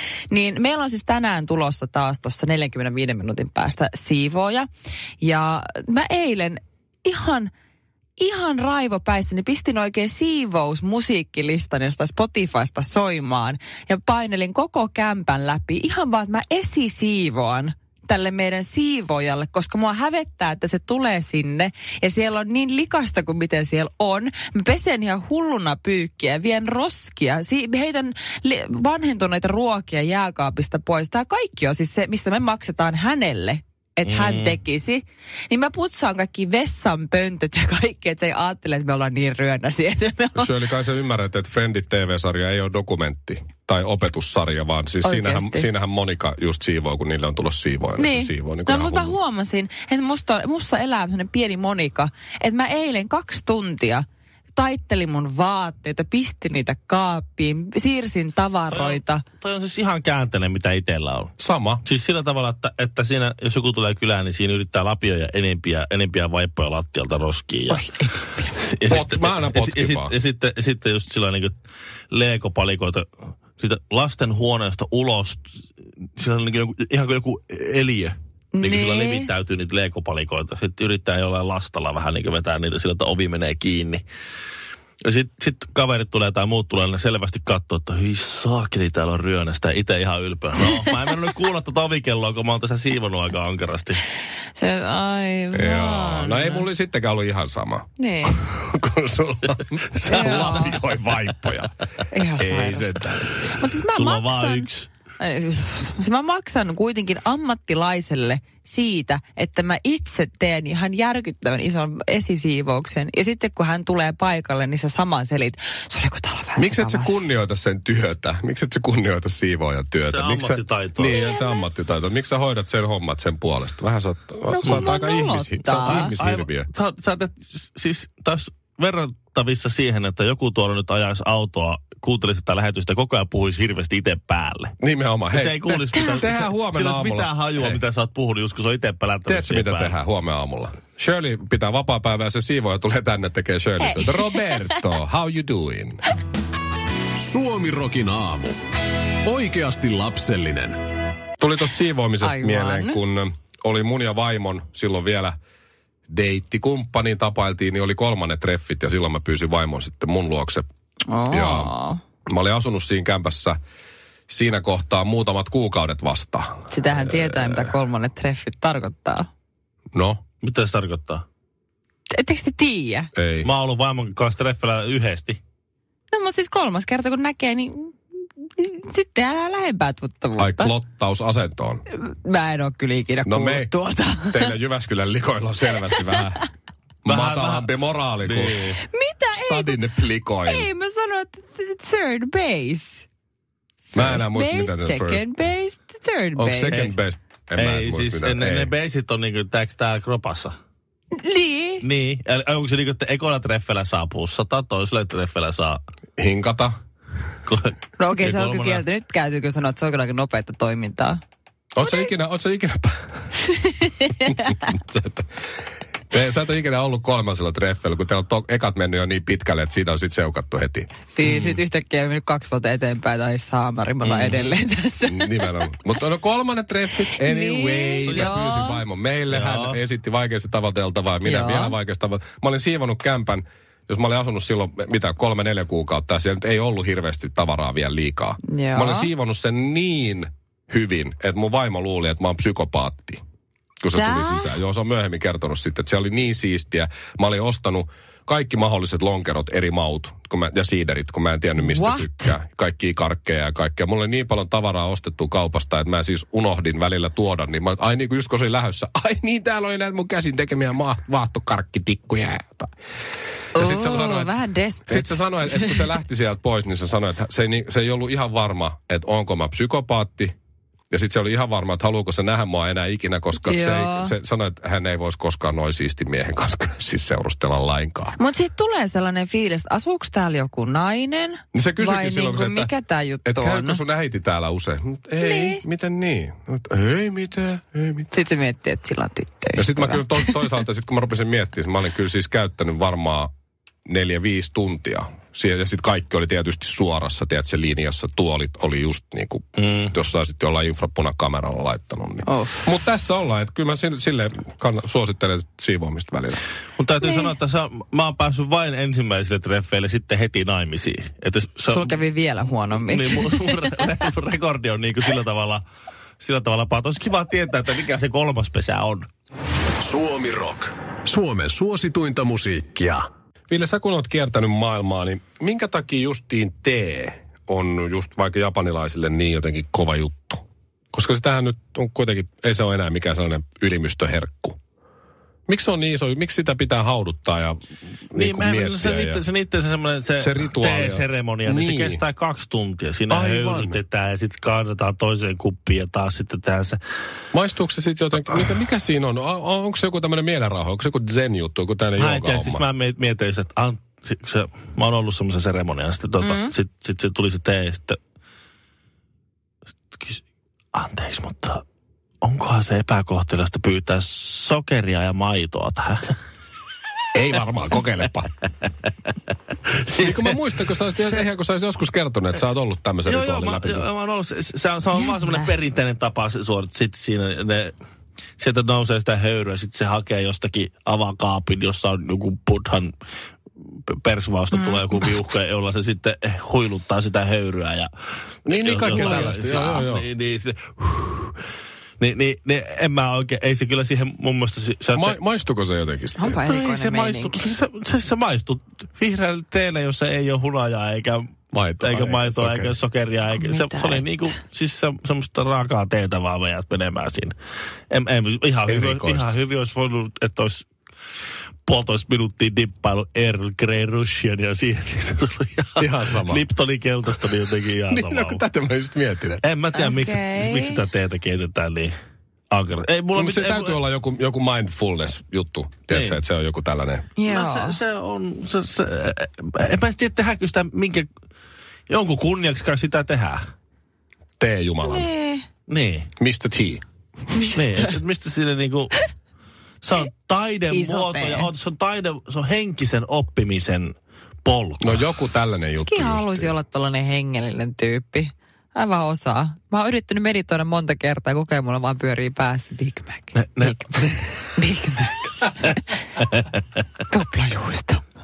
Niin meillä on siis tänään tulossa taas tuossa 45 minuutin päästä siivooja. Ja mä eilen ihan ihan raivopäissäni pistin oikein siivousmusiikkilistan jostain Spotifysta soimaan. Ja painelin koko kämpän läpi. Ihan vaan, että mä esisiivoan tälle meidän siivojalle, koska mua hävettää, että se tulee sinne. Ja siellä on niin likasta kuin miten siellä on. Mä pesen ihan hulluna pyykkiä vien roskia, si- heitän li- vanhentuneita ruokia jääkaapista pois. Tämä kaikki on siis se, mistä me maksetaan hänelle että hän tekisi, niin mä putsaan kaikki vessan pöntöt ja kaikki, että se ei ajattele, että me ollaan niin ollaan... Shirley, kai sä ymmärrät, että Friendit TV-sarja ei ole dokumentti tai opetussarja, vaan siis siinähän, siinähän Monika just siivoo, kun niille on tullut siivoja. Niin. Se siivoo niin no, mutta mä huomasin, että musta, musta elää sellainen pieni Monika, että mä eilen kaksi tuntia taitteli mun vaatteita, pisti niitä kaappiin, siirsin tavaroita. Toi on siis ihan käänteinen, mitä itsellä on. Sama. Siis sillä tavalla, että, että siinä, jos joku tulee kylään, niin siinä yrittää lapioja enempiä, enempiä vaippoja lattialta roskiin. Ja, ja, Pot- mä aina ja, sit- ja, sit- ja, sitten, ja sitten just sillä niin leekopalikoita siitä lasten huoneesta ulos. Siellä on niin joku, ihan kuin joku eliö. Niin kuin sillä Nee. levittäytyy niitä leekopalikoita. Sitten yrittää jollain lastalla vähän niin vetää niitä sillä, että ovi menee kiinni. Ja sitten sit kaverit tulee tai muut tulee, ne selvästi katsoo, että hyi saakeli, täällä on ryönästä. Ja itse ihan ylpeä. No, mä en mennyt kuulla tätä ovikelloa, kun mä oon tässä siivonut aika ankarasti. Se, aivan. Joo. No ei mulla sittenkään ollut ihan sama Niin, kuin sulla. Sä lapioi vaippoja. ihan Ei sentään. Mutta siis mä Sulla on maksan, vaan yksi. Siis mä maksan kuitenkin ammattilaiselle siitä, että mä itse teen ihan järkyttävän ison esisiivouksen. Ja sitten kun hän tulee paikalle, niin sä saman selit. Se oli kun täällä on vähän Miksi et sä kunnioita sen työtä? Miksi et sä kunnioita siivoojan työtä? Se Miksi sä- ammattitaitoa. Niin, ja se ammattitaito. Miksi sä hoidat sen hommat sen puolesta? Vähän sä oot, kun sä oot mua aika ihmis, sä oot ihmishirviö. Aivan- Sä, sä teet, siis taas verrattavissa siihen, että joku tuolla nyt ajaisi autoa, kuuntelisi tätä lähetystä koko ajan puhuisi hirveästi itse päälle. Nimenomaan. Hei, se ei kuulisi te- mitään. Tehdään huomenna Sillä aamulla. mitään hajua, Hei. mitä sä oot puhunut, just kun se on itse pelättänyt. Tiedätkö, mitä päälle. tehdään huomenna aamulla? Shirley pitää vapaa-päivää ja se siivooja tulee tänne tekee Shirley Hei. työtä. Roberto, how you doing? Suomirokin aamu. Oikeasti lapsellinen. Tuli tuosta siivoamisesta Aivan. mieleen, kun oli mun ja vaimon silloin vielä deittikumppaniin tapailtiin, niin oli kolmannet treffit ja silloin mä pyysin vaimon sitten mun luokse. Oo. Ja mä olin asunut siinä kämpässä siinä kohtaa muutamat kuukaudet vasta. Sitähän tietää, mitä kolmannet treffit tarkoittaa. No, Mitä se tarkoittaa? Ettekö te tiedä? ei. Mä oon ollut vaimon kanssa treffellä yhdesti. No mutta siis kolmas kerta kun näkee, niin sitten älä lähempää tuttavuutta. Ai klottausasentoon. Mä en ole kyllä ikinä No kuullut me- tuota. Teillä Jyväskylän likoilla on selvästi vähän, Vähän- matalampi moraali kuin Niin. Mitä? Ei, stadin likoilla. ei mä sanoin, että th- third base. Mä en enää First muista, base, mitä se first- second base, third Onko base. second best? En mä Ei, muista, siis mitä- ne, ei. ne beisit on niinku, tääks täällä kropassa. Niin. Niin. Eli onko se niinku, että ekoilla treffellä saa pussata, toisella treffellä saa... Hinkata. No okei, Ja se on kyllä kieltä. Nyt käytyy kyllä sanoa, että se on kyllä aika nopeata toimintaa. Oot sä ikinä, oot sä ikinä... Ei, Sä et ole ikinä ollut kolmasella treffellä, kun teillä on to- ekat mennyt jo niin pitkälle, että siitä on sitten seukattu heti. Niin, sit yhtäkkiä mennyt kaksi vuotta eteenpäin tai saamari, me ollaan edelleen tässä. Nimenomaan. Mutta no kolmannet treffit, anyway, Niin, mä joo. pyysin vaimon meille. Joo. Hän esitti vaikeasti tavoiteltavaa, minä Joo. vielä vaikeasti tavoiteltavaa. Mä olin siivonut kämpän, jos mä olin asunut silloin, mitä, kolme, neljä kuukautta, ja siellä nyt ei ollut hirveästi tavaraa vielä liikaa. Joo. Mä olin siivonut sen niin hyvin, että mun vaimo luuli, että mä oon psykopaatti. Kun se Tää? tuli sisään. Joo, se on myöhemmin kertonut sitten, että se oli niin siistiä. Mä olin ostanut kaikki mahdolliset lonkerot, eri maut kun mä, ja siiderit, kun mä en tiennyt mistä What? tykkää. Kaikkia karkkeja ja kaikkea. Mulla oli niin paljon tavaraa ostettu kaupasta, että mä siis unohdin välillä tuoda. Niin mä, ai niin kuin just kun se oli lähdössä, ai niin täällä oli näitä mun käsin tekemiä ma- vaahtokarkkitikkuja. ja. Ja sit se sanoi, vähän desperate. Sitten se sanoi, että kun se lähti sieltä pois, niin se sanoi, että se ei, se ei ollut ihan varma, että onko mä psykopaatti. Ja sitten se oli ihan varma, että haluuko se nähdä mua enää ikinä, koska se, ei, se sanoi, että hän ei voisi koskaan noin siisti miehen kanssa siis seurustella lainkaan. Mutta siitä tulee sellainen fiilis, että asuuko täällä joku nainen? Niin se kysyikin Vai silloin, se, mikä tämä juttu että on? sun äiti täällä usein? Mut Ei, Niin. miten niin? Mut, ei mitään, ei mitään. Sitten se miettii, että sillä on tyttöystävä. Ja sitten mä kyllä to, toisaalta, sit kun mä rupesin miettimään, mä olin kyllä siis käyttänyt varmaan neljä, viisi tuntia. Sie- Ja sitten kaikki oli tietysti suorassa, tiedätkö, linjassa. Tuolit oli just niin kuin, mm. jos sä sitten jollain infrapunakameralla laittanut. Niin. Off. Mutta tässä ollaan, että kyllä mä sille, sille kann- suosittelen siivoamista välillä. Mutta täytyy Niin. sanoa, että sä, mä oon päässyt vain ensimmäisille treffeille sitten heti naimisiin. Että se, Sulla kävi vielä huonommin. niin mun, mun re- mun rekordi on niin kuin sillä tavalla, sillä tavalla paha. Olisi kiva tietää, että mikä se kolmas pesä on. Suomi Rock. Suomen suosituinta musiikkia. Ville, sä kun oot kiertänyt maailmaa, niin minkä takia justiin tee on just vaikka japanilaisille niin jotenkin kova juttu? Koska sitähän nyt on kuitenkin, ei se ole enää mikään sellainen ylimystöherkku. Miksi se on niin iso, miksi sitä pitää hauduttaa ja niin, niin mä miettiä? se, ja... se, se, semmoinen, se, Se rituaali on- tee-seremonia, niin. Se kestää kaksi tuntia. Siinä Aivan. höyrytetään ja sitten kaadetaan toiseen kuppiin ja taas sitten tehdään se. Maistuuko se sitten jotenkin, mikä, mikä siinä on? O- Onko se joku tämmöinen mielenrauha? Onko se joku zen-juttu, joku tämmöinen Mä en tiedä, siis mä mie- mietin, että an, se, se, mä oon ollut semmoisen seremonian, sitten tuota, mm. sit, sit, se tuli se tee, ja sitten, sitten kysy, anteeksi, mutta onkohan se epäkohteliasta pyytää sokeria ja maitoa tähän? Ei varmaan, kokeilepa. niin kun mä muistan, kun sä olisit, ihan kun sä olisit joskus kertonut, että sä oot ollut tämmöisen joo, joo, rituaalin mä, läpi. joo, mä oon ollut, se, se, on, se on vaan semmoinen perinteinen tapa se suorit. Sitten siinä ne, sieltä nousee sitä höyryä, sitten se hakee jostakin avakaapin, jossa on joku buddhan persvausta mm. tulee joku viuhka, jolla se sitten huiluttaa sitä höyryä. Ja, Niin, niin, joo, joo, joo. Niin, niin, niin, niin, niin, en mä oikein, ei se kyllä siihen mun mielestä... Se, se, Ma- maistuko se jotenkin sitten? Onpa No ei se maistu, meininki. se, se, se maistuu vihreälle teelle, jossa ei ole hunajaa eikä Maitoa, eikä maitoa, sokeria. eikä sokeria. Eikä, se, Mitä se, oli niinku, siis se, semmoista raakaa teetä vaan menemään siinä. En, en, ihan, hyvin, ihan hyvin olisi voinut, että olisi puolitoista minuuttia dippailu Earl Grey Russian ja siihen niin se tuli ihan, Ihan sama. Liptonin keltaista, niin jotenkin ihan Niin, sama. no kun tätä mä just mietin. En mä tiedä, miksi, Okei. miksi sitä teetä keitetään niin ankara. Ei, mulla No, mutta se mitään- täytyy olla joku, joku mindfulness-juttu. Tiedätkö, Niin. että se on joku tällainen. Joo. No se, se on, se, se, en mä tiedä, tehdäänkö sitä minkä, jonkun kunniaksi kai sitä tehdään. Tee Jumalan. Niin. Niin, Mr. T. niin, et, et mistä sille niinku, se on taidemuoto ja oot, se on, taide, se on henkisen oppimisen polku. No joku tällainen juttu Mäkin haluaisin olla tällainen hengellinen tyyppi. Aivan osaa. Mä oon yrittänyt meditoida monta kertaa ja koko ajan mulla vaan pyörii päässä Big Mac. Ne, ne, Big Mac. Tuplajuusto.